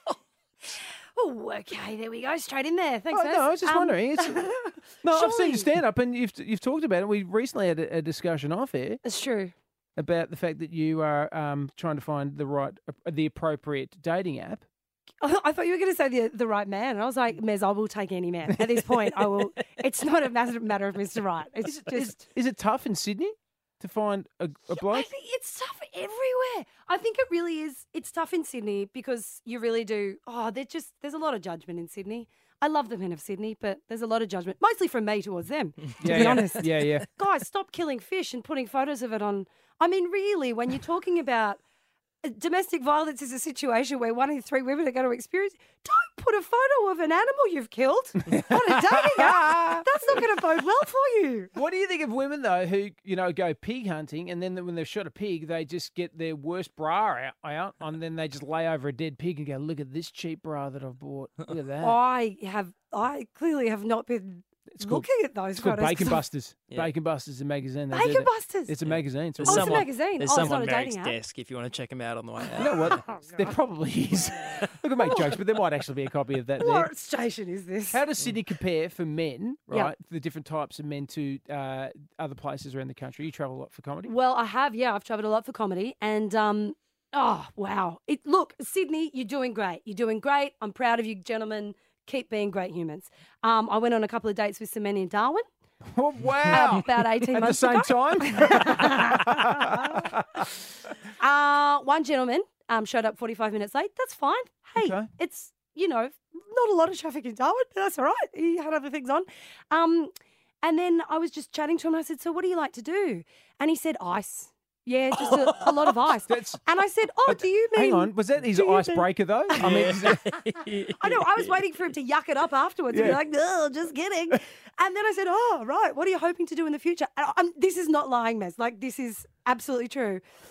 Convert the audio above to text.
Oh, okay. There we go. Straight in there. Thanks. Oh, no, I Naz. was just Um, wondering. It's, no, I've seen surely- you stand up, and you've you've talked about it. We recently had a, a discussion off air. It's true. About the fact that you are um, trying to find the right, uh, the appropriate dating app. I thought you were going to say the, the right man. And I was like, Mez, I will take any man. At this point, I will. It's not a matter matter of Mr. Right. It's just. Is it tough in Sydney to find a, a I bloke? think it's tough everywhere. I think it really is. It's tough in Sydney because you really do. Oh, they're just there's a lot of judgment in Sydney. I love the men of Sydney, but there's a lot of judgment, mostly from me towards them. To yeah, be yeah. honest, yeah, yeah. guys, stop killing fish and putting photos of it on. I mean, really, when you're talking about uh, domestic violence is a situation where one in three women are going to experience, don't put a photo of an animal you've killed on a dating app. That's not going to bode well for you. What do you think of women though who you know go pig hunting and then when they've shot a pig they just get their worst bra out, out and then they just lay over a dead pig and go look at this cheap bra that I've bought look at that I have, I clearly have not been looking at those It's called photos. Bacon 'cause I- Busters. Bacon Busters is a magazine. they do Bacon that. Busters? It's a magazine. Oh, it's a real- magazine. There's Oh, it's not someone a at dating Merrick's app. desk if you want to check him out on the way out. You know what? Oh, There probably is. Look, I make jokes, but there might actually be a copy of that there. What station is this? How does Sydney compare for men, Yeah. right? The different types of men to uh, other places around the country. You travel a lot for comedy. Well, I have, yeah. I've traveled a lot for comedy and um oh wow. It look, Sydney, you're doing great. You're doing great. I'm proud of you, gentlemen. Keep being great humans. Um, I went on a couple of dates with some men in Darwin. Oh, wow. About 18 At the months same ago. time? Uh, one gentleman um, showed up 45 minutes late. That's fine. Hey, it's, you know, not a lot of traffic in Darwin, but that's all right. He had other things on. Um, and then I was just chatting to him and I said, So what do you like to do? And he said, Ice. Yeah, just a, a lot of ice. and I said, Oh, do you mean. Hang on. Was that his do you mean- icebreaker, though? I mean, is that- I know. I was waiting for him to yuck it up afterwards and Yeah. be like, "No, just kidding." And then I said, "Oh, right. What are you hoping to do in the future?" And I- I'm, this is not lying, Mez. Like this is absolutely true.